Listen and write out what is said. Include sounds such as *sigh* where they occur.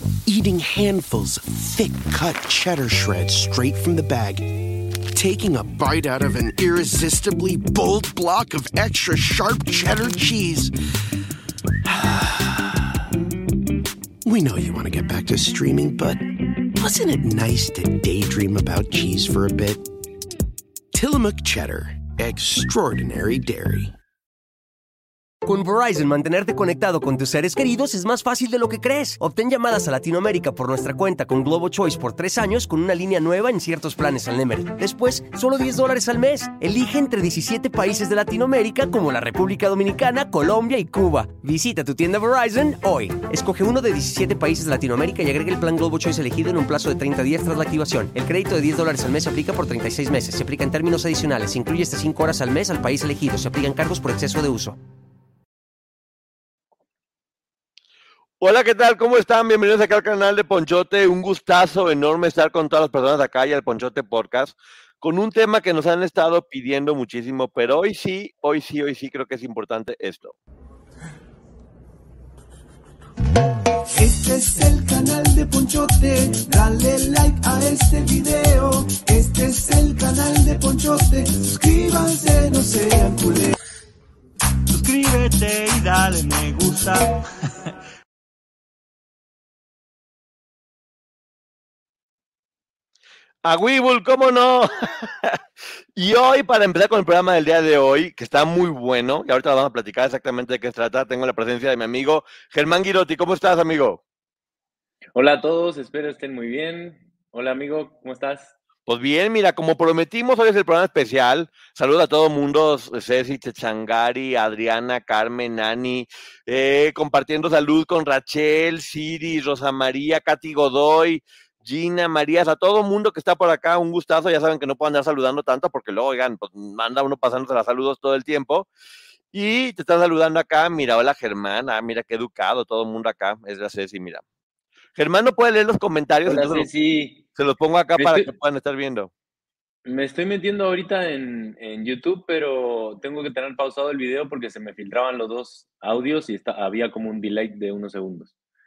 eating handfuls of thick cut cheddar shreds straight from the bag, taking a bite out of an irresistibly bold block of extra sharp cheddar cheese. *sighs* we know you want to get back to streaming, but wasn't it nice to daydream about cheese for a bit? Tillamook Cheddar, extraordinary dairy. Con Verizon, mantenerte conectado con tus seres queridos es más fácil de lo que crees. Obtén llamadas a Latinoamérica por nuestra cuenta con Globo Choice por tres años con una línea nueva en ciertos planes al Nemery. Después, solo 10 dólares al mes. Elige entre 17 países de Latinoamérica como la República Dominicana, Colombia y Cuba. Visita tu tienda Verizon hoy. Escoge uno de 17 países de Latinoamérica y agrega el plan Globo Choice elegido en un plazo de 30 días tras la activación. El crédito de 10 dólares al mes se aplica por 36 meses. Se aplica en términos adicionales. Se incluye hasta 5 horas al mes al país elegido. Se aplican cargos por exceso de uso. Hola, ¿qué tal? ¿Cómo están? Bienvenidos acá al canal de Ponchote. Un gustazo enorme estar con todas las personas acá y al Ponchote Podcast con un tema que nos han estado pidiendo muchísimo, pero hoy sí, hoy sí, hoy sí creo que es importante esto. Este es el canal de Ponchote, dale like a este video. Este es el canal de Ponchote, suscríbanse, no sean culés. Suscríbete y dale me gusta. *laughs* A Weeble, ¿cómo no? *laughs* y hoy, para empezar con el programa del día de hoy, que está muy bueno, y ahorita vamos a platicar exactamente de qué se trata, tengo la presencia de mi amigo Germán Girotti. ¿Cómo estás, amigo? Hola a todos, espero estén muy bien. Hola, amigo, ¿cómo estás? Pues bien, mira, como prometimos, hoy es el programa especial. Saludos a todo el mundo, Ceci, Changari, Adriana, Carmen, Nani, eh, compartiendo salud con Rachel, Siri, Rosa María, Katy Godoy, Gina, Marías, a todo mundo que está por acá, un gustazo. Ya saben que no puedo andar saludando tanto porque luego, oigan, pues manda uno pasándose las saludos todo el tiempo. Y te está saludando acá, mira, hola Germán, ah, mira qué educado todo el mundo acá, es la Ceci, mira. Germán no puede leer los comentarios, Hola, entonces Ceci. se los pongo acá Me para estoy- que puedan estar viendo. Me estoy metiendo ahorita en, en YouTube, pero tengo que tener pausado el video porque se me filtraban los dos audios y está, había como un delay de unos segundos.